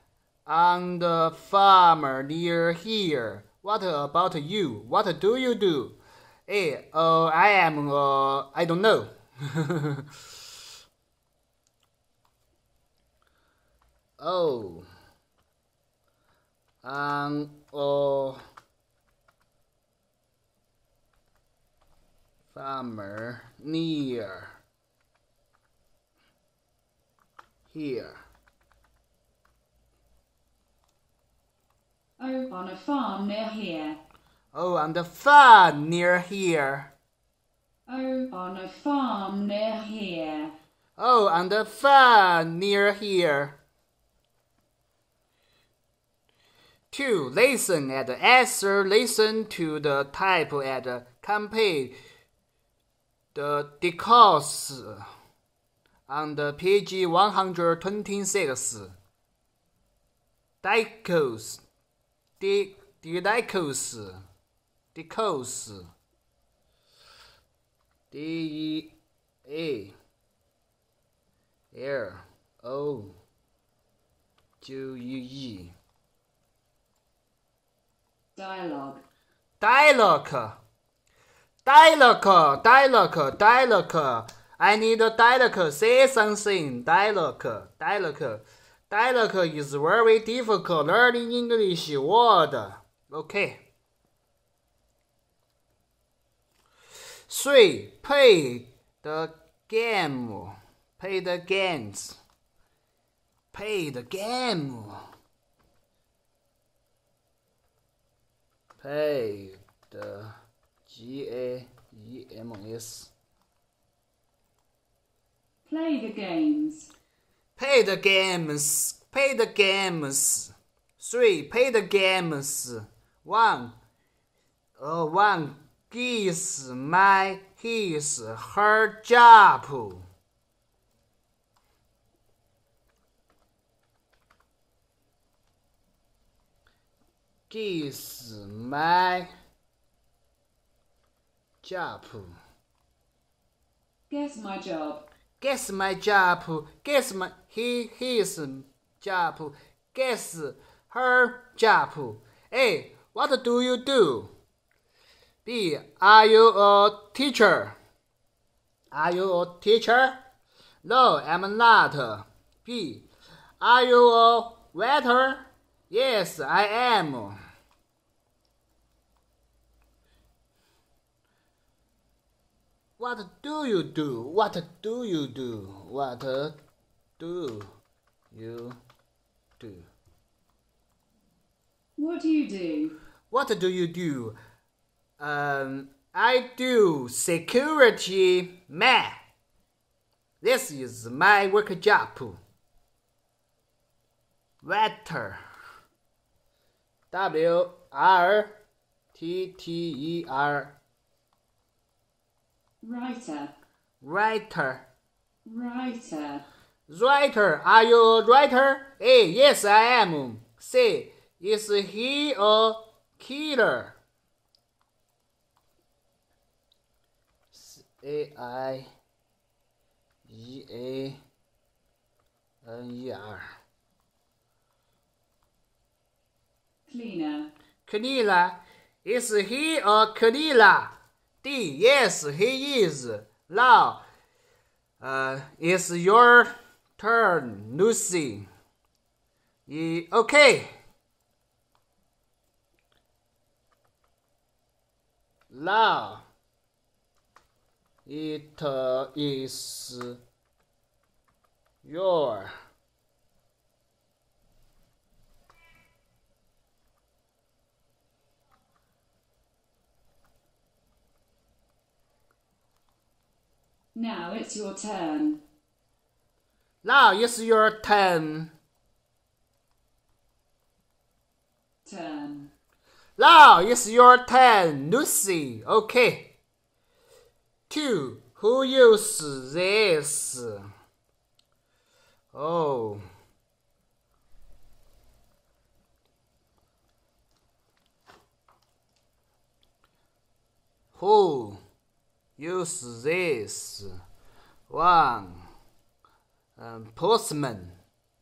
on the farm near here. What about you? What do you do? A. Oh, I am. Uh, I don't know. oh. Um. Oh. Farmer near here. Oh, on a farm near here. Oh, on the farm near here. Oh, on a farm near here. Oh, on the farm near here. 2. Listen and answer. Listen to the type and compare the discourse on the page 126. Discourse. Di- Discourse. Discourse. D E A L O Q U E Dialogue. dialogue. Dialogue. Dialogue. Dialogue. I need a dialogue. Say something. Dialogue. Dialogue. Dialogue is very difficult. Learning English word. Okay. Three. Play the game. Play the games. Play the game play the G A E M S. Play the games. play the games. Play the games. Three play the games. One. Uh, one. Gives my his her job Guess my job. Guess my job. Guess my job. Guess my he his job. Guess her job. A. What do you do? B. Are you a teacher? Are you a teacher? No, I'm not. B. Are you a waiter? Yes, I am. What do you do? What do you do? What do you do? What do you do? What do you do? Um, I do security man. This is my work job. Waiter. W R T T E R. Writer. Writer. Writer. Writer. Are you a writer? A. Yes, I am. C. Is he a killer? A I E A N E R. Cleaner. Cleaner. Is he a cleaner? D. Yes, he is. Now, uh, it's your turn, Lucy. E okay. Now, it uh, is your Now it's your turn. now it's your turn. Turn. Now it's your turn, Lucy. Okay. Two. Who uses this? Oh. Who uses this? One. Um, postman.